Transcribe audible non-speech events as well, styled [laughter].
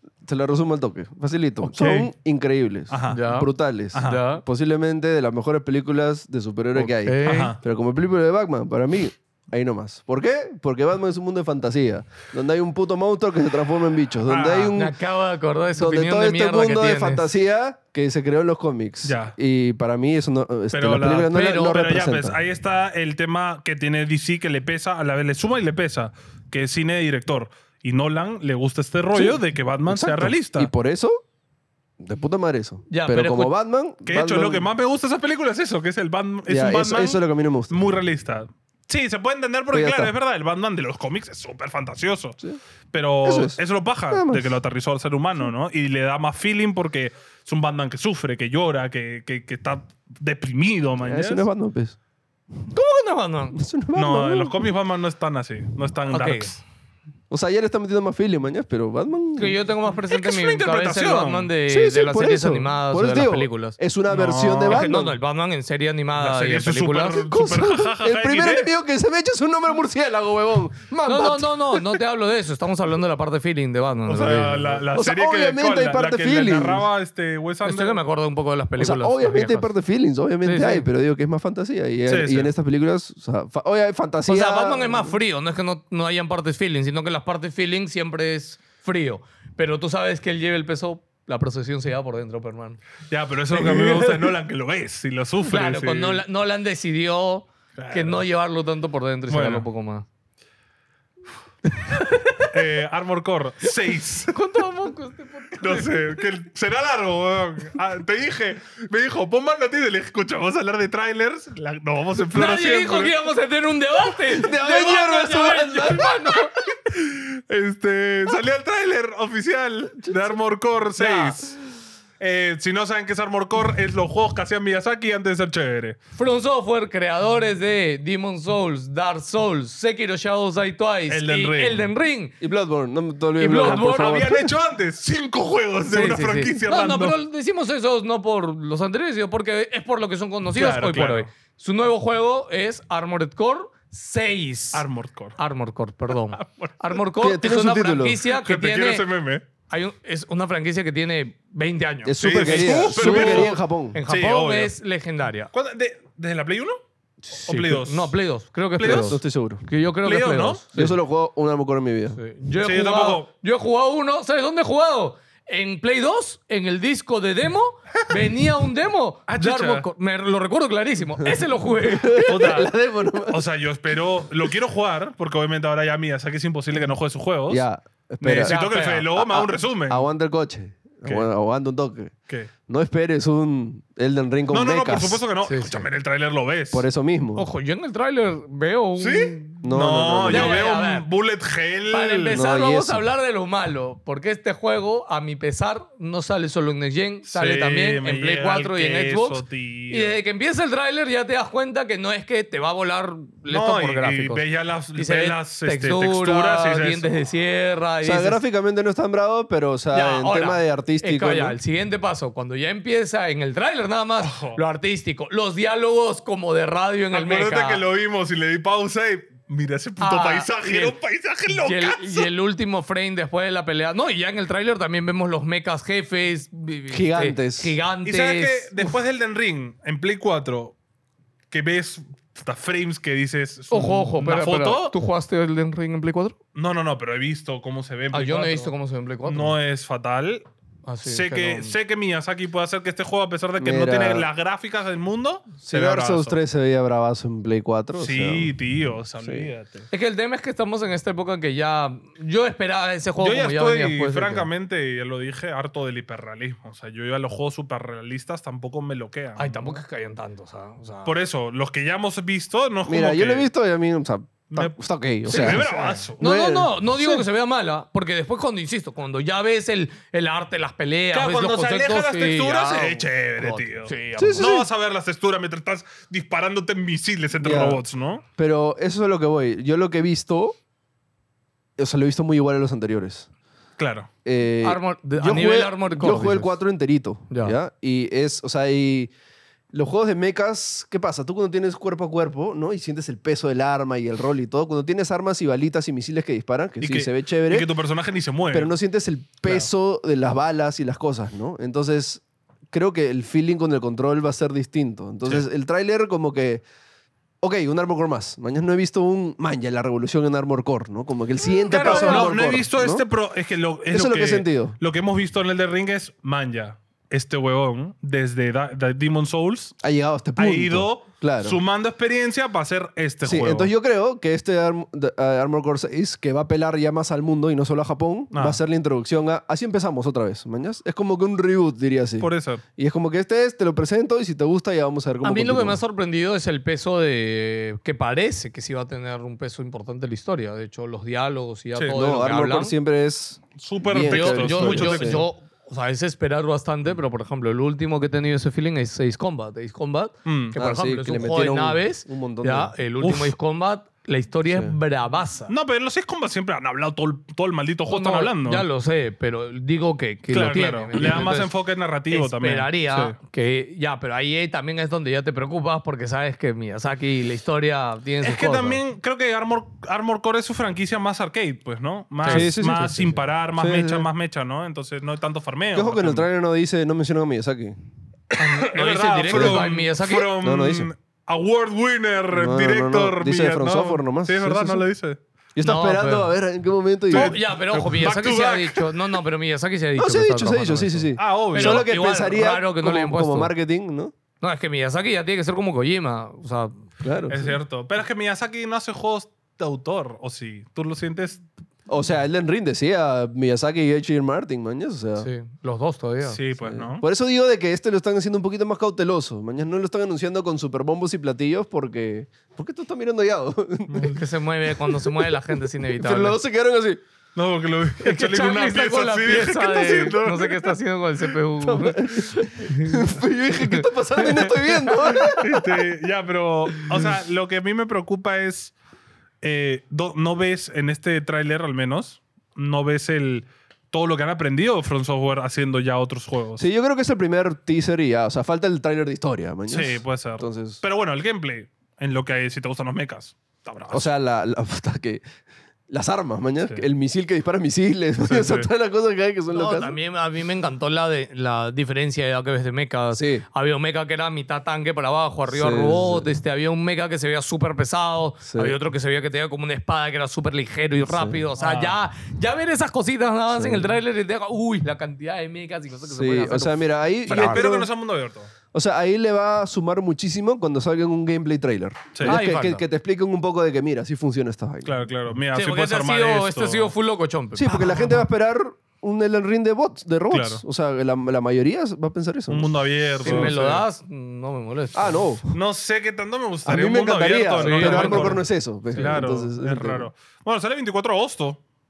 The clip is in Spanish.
Se la resumo al toque. Facilito. Ok. Son increíbles. Ajá. Ya. Brutales. Ajá. Ya. Posiblemente de las mejores películas de superhéroe que hay. Ok. Ajá. Pero como película de Batman, para mí, ahí nomás. ¿Por qué? Porque Batman es un mundo de fantasía. Donde hay un puto monstruo que se transforma en bichos. Donde Ah, hay un. Me acabo de acordar de esa Donde opinión todo de este mierda que mundo de tienes. fantasía que se creó en los cómics. Ya. Y para mí eso no. este, Pero, las la- películas no pero- lo pero ya, representan. pues, ahí está el tema que tiene DC que le pesa, a la vez le suma y le pesa, que es cine de director. Y Nolan le gusta este rollo de que Batman sea Exacto. realista. Y por eso, de puta madre eso. Ya, pero, pero como escu- Batman. que de hecho, Batman- lo que más me gusta de esas películas es eso, que es el Batman, es Ya, un eso- Batman eso es lo que a mí no me gusta. muy realista. Sí, se puede entender porque, Pues ya claro, está. es verdad, el Batman de los cómics es súper fantasioso. Sí. Pero Eso eso, es. lo paja, Nada más. de que lo aterrizó al ser humano, ¿no? Y le da más feeling porque es un Batman que sufre, que llora, que, que, que está deprimido, man. Eso ¿yes? no es Batman, pues. ¿Cómo que no, Batman? Eso no es Batman. No, en ¿no? los cómics Batman no es tan así, no es tan Ok. darks. O sea, ya le están metiendo más feeling, mañana, pero Batman. Que yo tengo más presente Es que es en una mi cabeza el interpretación. Batman de, Sí, sí, de las por series eso. animadas Por o de eso las digo, películas. Es una versión [laughs] de No, Es que Batman. no, no, el Batman en serie La animada y serie en es súper- películas. Cosa. súper jajaja, el primer XD. enemigo que se me echa es un hombre murciélago, huevón. Man, No, no, Bat. no, no, no te hablo de eso. Estamos hablando de la parte feeling de Batman. O de sea, verdad. la, la O sea, serie que, obviamente con la- hay la parte que feeling. le narraba este Wes Estoy que me Anderson. acuerdo un poco de las O sea, películas. más obviamente hay viejas. parte de feelings, obviamente Sí, sí. hay, pero digo que es más fantasía. Y, Sí, y sí. en estas películas, o sea, fa- oye, hay fantasía. O sea, Batman es más frío. No es que no, no hayan partes feeling, sino que las partes feeling siempre es frío. Pero tú sabes que él lleva el peso, la procesión se lleva por dentro, pero, hermano. Ya, pero eso es lo que a mí me gusta de Nolan, que lo ves y lo sufres. Claro, y- con Nolan, Nolan decidió que Claro. no llevarlo tanto por dentro y Bueno. sacarlo un poco más. Eh, Armor Core, 6. ¿Cuánto vamos con este podcast? No sé, que será largo, weón. Ah, te dije, me dijo, pon más noticias. Le dije, escucha, vamos a hablar de trailers. La- nos vamos a explorar Nadie dijo siempre. que íbamos a tener un debate. de Avengers Avengers, hermano. Este, salió el tráiler oficial de Armor Core 6. Eh, si no saben qué es Armor Core, es los juegos que hacía Miyazaki antes de ser chévere. From Software, creadores de Demon Souls, Dark Souls, Sekiro Shadows Die Twice Elden y Ring. Elden Ring. Y Bloodborne, no te olvides Y de Bloodborne, por Bloodborne favor. Habían hecho antes cinco juegos de Sí, una sí, sí. franquicia No, no, random. pero decimos eso no por los anteriores, sino porque es por lo que son conocidos Claro, hoy claro. por hoy. Su nuevo juego es Armored Core 6. Armor Core. Armored Core, [laughs] perdón. Armored Core Tiene- tiene es una subtítulos. franquicia Ah, que Que te quiero tiene ese meme. hay un- es una franquicia que tiene 20 años. Es Sí, súper sí, querida. súper súper querida. querida en Japón. En Sí, Japón obvio. es legendaria. ¿Cuándo- de- ¿Desde la Play 1? ¿O Sí, Play creo- 2? No, Play 2. Creo que es ¿Play Play 2. dos? No estoy seguro. Que yo creo Play que es dos, Play ¿no? 2. Yo solo juego un Armor Core en mi vida. Sí. Este, Yo, he Sí, yo jugado, tampoco. yo he jugado uno. ¿Sabes dónde he jugado? En Play 2, en el disco [laughs] de demo, venía un demo. Ah, de chucha. Armored Core. Me lo recuerdo clarísimo. Ese lo jugué. [laughs] Puta. [laughs] La demo, no- O sea, yo espero, lo quiero jugar, porque obviamente ahora ya Miyazaki es imposible que no juegue sus juegos. Ya, Ah, espera. Necesito Ya, que el espera. Felo me haga un resumen. Aguanta el coche. ¿Qué? Aguanta, aguanta un toque. ¿Qué? No esperes un Elden Ring con No, no, no, por mechas. supuesto que no. Sí, sí. Escúchame, en el tráiler lo ves. Por eso mismo. Ojo, yo en el tráiler veo un... ¿Sí? No, no, no, no. yo Ya, ya, veo ya, un a ver. bullet hell. Para empezar, No, y vamos eso. a hablar de lo malo. Porque este juego, a mi pesar, no sale solo en Next Gen. Sale Sí, también me en Play llega 4 y el en queso, Xbox. tío. Y desde que empieza el tráiler ya te das cuenta que no es que te va a volar esto No, por y- gráficos. Y ves ya las, Y se ves ven las, este, texturas, texturas y dices, dientes de sierra. O Y sea, dices, gráficamente no es tan bravo, pero o sea, ya, en ahora, tema de artístico. es que, ya, ¿no? El siguiente paso, cuando ya empieza en el tráiler nada más, [laughs] Ojo. lo artístico, los diálogos como de radio en el Acuérdate mecha. que lo vimos y le di pausa y mira ese puto Ah, paisaje, y era el- un paisaje y el, locazo. y el último frame después de la pelea. No, y ya en el tráiler también vemos los mechas jefes. vi- vi- Gigantes. este, gigantes. Y sabes que después del Den Ring, en Play 4, que ves hasta frames que dices. es Ojo, un- ojo, ¿Una pero, foto? ¿Tú jugaste Elden Ring en Play 4? No, no, no, pero he visto cómo se ve en Ah, Play yo no he 4. visto cómo se ve en Play 4. No es fatal. Ah, sí, sé, es que, no- sé que Miyazaki puede hacer que este juego, a pesar de que no Mira. tiene las gráficas del mundo, Si ve Dark Souls bravazo. 3 se veía bravazo en Play 4. o Sí, sea, tío, o sea, olvídate. Es que el tema es que estamos en esta época en que ya. Yo esperaba ese juego Yo ya como ya venía estoy, después de que- francamente, ya lo dije, harto del hiperrealismo. O sea, yo a los juegos superrealistas tampoco me loquean. Ay, tampoco es que hayan tantos. ah, O sea, Por eso, los que ya hemos visto, no es Mira, como yo que- lo he visto y a mí, o sea, Me- está, está ok. O Sí, sea, es bravazo. no, no, Bueno, no, no digo sí. que se vea mala, porque después cuando, insisto, cuando ya ves el, el arte, las peleas, Claro, ves cuando los se conceptos, alejan las sí, ah. texturas, ya, es chévere, got- tío. Sí, ya, Sí, sí, no sí. vas a ver las texturas mientras estás disparándote en misiles entre Ya. robots, ¿no? Pero eso es a lo que voy. Yo lo que he visto, o sea, lo he visto muy igual a los anteriores. Claro. Eh, Armor- de- a yo nivel jugué, Armored yo Core, jugué el dices. 4 enterito. Ya. Ya. Y es, o sea, y los juegos de mechas, ¿qué pasa? Tú cuando tienes cuerpo a cuerpo, ¿no? Y sientes el peso del arma y el rol y todo. Cuando tienes armas y balitas y misiles que disparan, que Y sí que- se ve Y chévere. que tu personaje ni se mueve. pero no [laughs] sientes el peso de las balas y las cosas, ¿no? Entonces, creo que el feeling con el control va a ser distinto. Entonces, el tráiler como que... Ok, un Armor Core más. Mañana no he visto un... Man, ya la revolución en Armor Core, ¿no? Como que el siguiente Claro, paso en no, Armor no he Core, visto ¿no? este pro. Es que lo, es Eso lo que, he sentido. Lo que hemos visto en el de Ring es Manja, este huevón, desde Da- Da- Demon Souls, Ha llegado a este punto. ha ido Claro. sumando experiencia para hacer este sí, juego. entonces yo creo que este Arm- de- eh, Armor Core 6, que va a apelar ya más al mundo y no solo a Japón, Ah. va a ser la introducción a... Así empezamos otra vez, mañas. Es como que un reboot, diría así. Por eso. Y es como que este es, te lo presento y si te gusta ya vamos a ver cómo A mí lo que me continúa. ha sorprendido es el peso de. que parece que sí va a tener un peso importante en la historia. De hecho, los diálogos y ya Sí. todo. de lo No, que Armor hablan. Core siempre es... Súper Bien, texto. yo, yo, Sobre yo- todo. yo, o sea, es esperar bastante, pero por ejemplo, el último que he tenido ese feeling es Ace Combat. Ace Combat, Mm. que por Ah, sí, ejemplo que es le un juego de metieron un- naves. un montón ya, de- El último Uf. Ace Combat, la historia Sí. es bravaza. No, pero los seis combats siempre han hablado todo el, todo el maldito juego, No, están hablando. Ya lo sé, pero digo que, que claro, lo tiene. claro. Le ¿me da entiendes? más Entonces, enfoque narrativo también. Esperaría Sí. que ya, pero ahí eh, también es donde ya te preocupas porque sabes que Miyazaki la historia tiene Es sus que cosas. también creo que Armor, Armor Core es su franquicia más arcade, pues, ¿no? Más, Sí, sí, sí, más sí, sin sí. parar, más Sí, mecha, sí. más mecha, ¿no? Entonces no hay tanto farmeo. Que ojo por que en el ejemplo. trailer no dice, no menciona a Miyazaki. No Es dice verdad, directo from- by Miyazaki. from No, no dice. Award winner, No, no, no, no. director. Dice Miyazaki. From No, Software nomás. Sí, es Sí, verdad, sí, no sí. lo dice. Yo estaba No, esperando pero- a ver en qué momento. Y... No, ya, pero ojo, Back Miyazaki to se ha back. dicho. No, no, pero Miyazaki se ha dicho. no, se ha que dicho, está se ha dicho, trabajando sí, sí, en sí. Ah, obvio. Solo que igual, pensaría raro que no le hayan como, como puesto. marketing, ¿no? eso. No, es que Miyazaki ya tiene que ser como Kojima. O sea, Claro. Es cierto. Pero es que Miyazaki no hace juegos de autor, ¿o sí? ¿Tú lo sientes? O sea, Elden Ring decía Miyazaki y H.R. Martin, mañana. O sea, eh, sí, los dos todavía. Sí, pues, ¿no? Por eso digo de que este lo están haciendo un poquito más cauteloso. Mañana no lo están anunciando con superbombos y platillos porque... ¿Por qué tú estás mirando allá? [laughs] Es [laughs] que se mueve, cuando se mueve la gente es Pero inevitable. luego se quedaron así. [laughs] No, porque lo vi. [laughs] Es [laughs] que salir Charlie una está pieza con la así, dije, pieza [laughs] eh. ¿Qué está de- haciendo? No sé qué está haciendo con el CPU. Pero yo dije, ¿qué está pasando? Y no estoy [laughs] viendo. Este, ya, pero, o sea, lo que a mí me preocupa es, eh, do- no ves en este tráiler al menos, no ves el todo lo que han aprendido From Software haciendo ya otros juegos. sí, yo creo que es el primer teaser y ya. O sea, falta el tráiler de historia, mañana. Sí, puede ser. Entonces... Pero bueno, el gameplay, en lo que hay, si te gustan los mechas, está bravo. O sea, la, la- [laughs] puta que... Las armas, mañana. Sí. El misil que dispara misiles. [laughs] o sea, sí. todas las cosas que hay que son No, locas. también a mí me encantó la, de, la diferencia de edad que ves de mecha. Sí. Había un mecha que era mitad tanque para abajo, arriba Sí, robot. sí. Este, había un mecha que se veía súper pesado. Sí. Había otro que se veía que tenía como una espada que era súper ligero y rápido. O sea, Ah. ya, ya ver esas cositas nada más en el tráiler y te digo, uy, la cantidad de mechas y cosas que se Sí, pueden o hacer. sea, mira, ahí... y yo espero creo- que no sea mundo abierto. O sea, ahí le va a sumar muchísimo cuando salga en un gameplay trailer. Sí. ¿Verdad? Ah, y que, falta. que- que te expliquen un poco de que, mira, así funciona esta vaina. Claro, claro. Mira, Sí, si porque puedes este ha, armar sido, esto. este ha sido full loco, chompe. Sí, porque la gente va a esperar un Elden Ring de bots, de robots. ah, Claro. O sea, la, la mayoría va a pensar eso. un ¿no? mundo abierto. Si me sí. lo das, no me molesta. Ah, no. No sé qué tanto me A gustaría. mí un me mundo encantaría, abierto, sí, pero no, Armor no. Core no es eso. pues. Claro, Entonces, es entiendo. raro. Bueno, sale el 24 de agosto